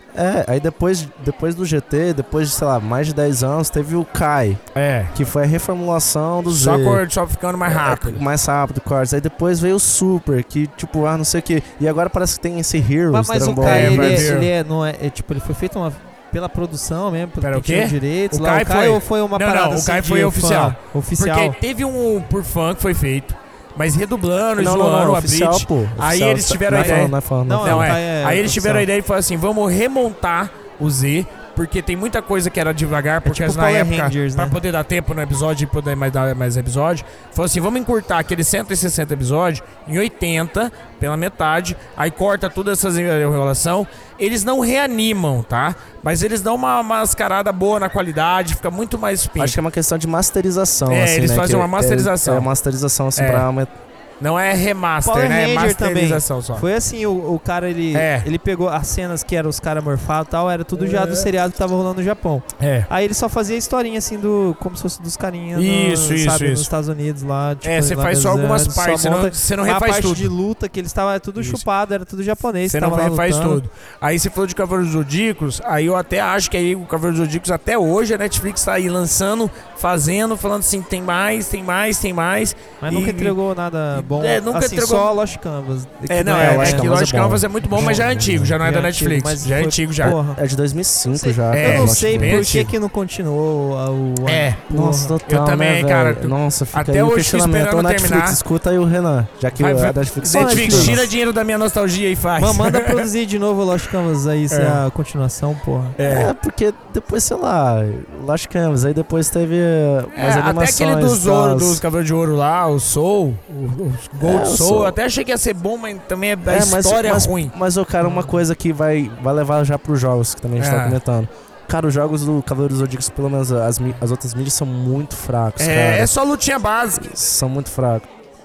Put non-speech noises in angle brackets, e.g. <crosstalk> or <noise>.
É, aí depois, depois do GT, depois de, sei lá, mais de 10 anos, teve o Kai, É. que foi a reformulação do Só, Z. cor, só ficando mais É, rápido. mais rápido, cortes. Aí depois veio o Super, que tipo, ah, não sei o que. E agora parece que tem esse Heroes, mas, mas o Dragon Ball. Kai, ele, vai é, ver. ele é- não é, é, tipo, ele foi feito uma- pela produção mesmo, pelo Pera, o que tinha quê? direitos O lá. Kai o Kai foi- ou foi uma Não, parada não, o assim Kai de foi fã? oficial. Oficial. Porque teve um por fã que foi feito. mas redublando, não, zoando não, não, a oficial, Bleach. pô. Aí Oficial, eles tiveram a não é ideia. falando, não é falando, não é Não, falando. Não, é. tá, é, Aí eles tá tiveram a certo. ideia e falaram assim: vamos remontar o Z, porque tem muita coisa que era devagar, porque tipo na Power época, Rangers, pra né? poder dar tempo no episódio e poder mais dar mais episódio, falou assim: vamos encurtar aqueles 160 episódios em 80, pela metade, aí corta todas essas enrolação. Eles não reanimam, tá? Mas eles dão uma mascarada boa na qualidade, fica muito mais pink. Acho que é uma questão de masterização. É, assim, eles né, fazem que uma masterização. É, é masterização, assim, É. pra aumentar. Não é remaster, Power né? É Ranger também. masterização só. Foi assim, o, o cara, ele, É. ele pegou as cenas que eram os caras morfados e tal, era tudo já do seriado que tava rolando no Japão. É. Aí ele só fazia a historinha assim do. Como se fosse dos carinhas. no- Isso, isso, sabe, isso. Nos Estados Unidos lá. Tipo, É, você lá faz só das- algumas ele só partes, você não, monta- você não a refaz parte tudo. de luta que eles estavam. Era tudo Isso. chupado, era tudo japonês. Você não tava lá refaz lutando. tudo. Aí você falou de Cavaleiros Zodíacos, aí eu até acho que aí o Cavaleiros Zodíacos até hoje a Netflix tá aí lançando, fazendo, falando assim, tem mais, tem mais, tem mais. Mas nunca E- entregou nada bom. É, nunca assim, entregou- Só Lost Canvas. É, não, é, é, eu é, acho que que Lost é bom. Canvas é muito bom, mas já é antigo, já não é da É antigo, Netflix. mas Já é foi- antigo já. Porra. É de 2005 já. É, eu não acho sei que- bem por que, antigo. que não continuou a- o. a- É. porra. Nossa, total, eu também, né, velho? cara, Nossa, fica até aí o hoje questionamento. esperando Ô, Netflix, terminar. escuta aí o Renan, já que Vai, vai- a Netflix... Zé, Netflix, Netflix. tira dinheiro da minha nostalgia e faz. <laughs> Mano, manda produzir de novo o Lost Canvas aí, se É. é a continuação, porra. É. porque depois, sei lá, Lost Canvas, aí depois teve eh, É, umas até animações... aquele dos, ouro, tals. dos Cavaleiros de Ouro lá, o Soul, o, o Gold É, o Soul, Soul. eu até achei que ia ser bom, mas também é, a É, mas- história é mas- ruim. Mas, ô, cara, uma coisa que vai, vai levar já pros jogos, que também a gente É. tá comentando. Cara, os jogos do Cavaleiros Zodíacos, pelo menos as, mi- as outras mídias, são muito fracos, É, cara. é só lutinha básica. São muito fracos.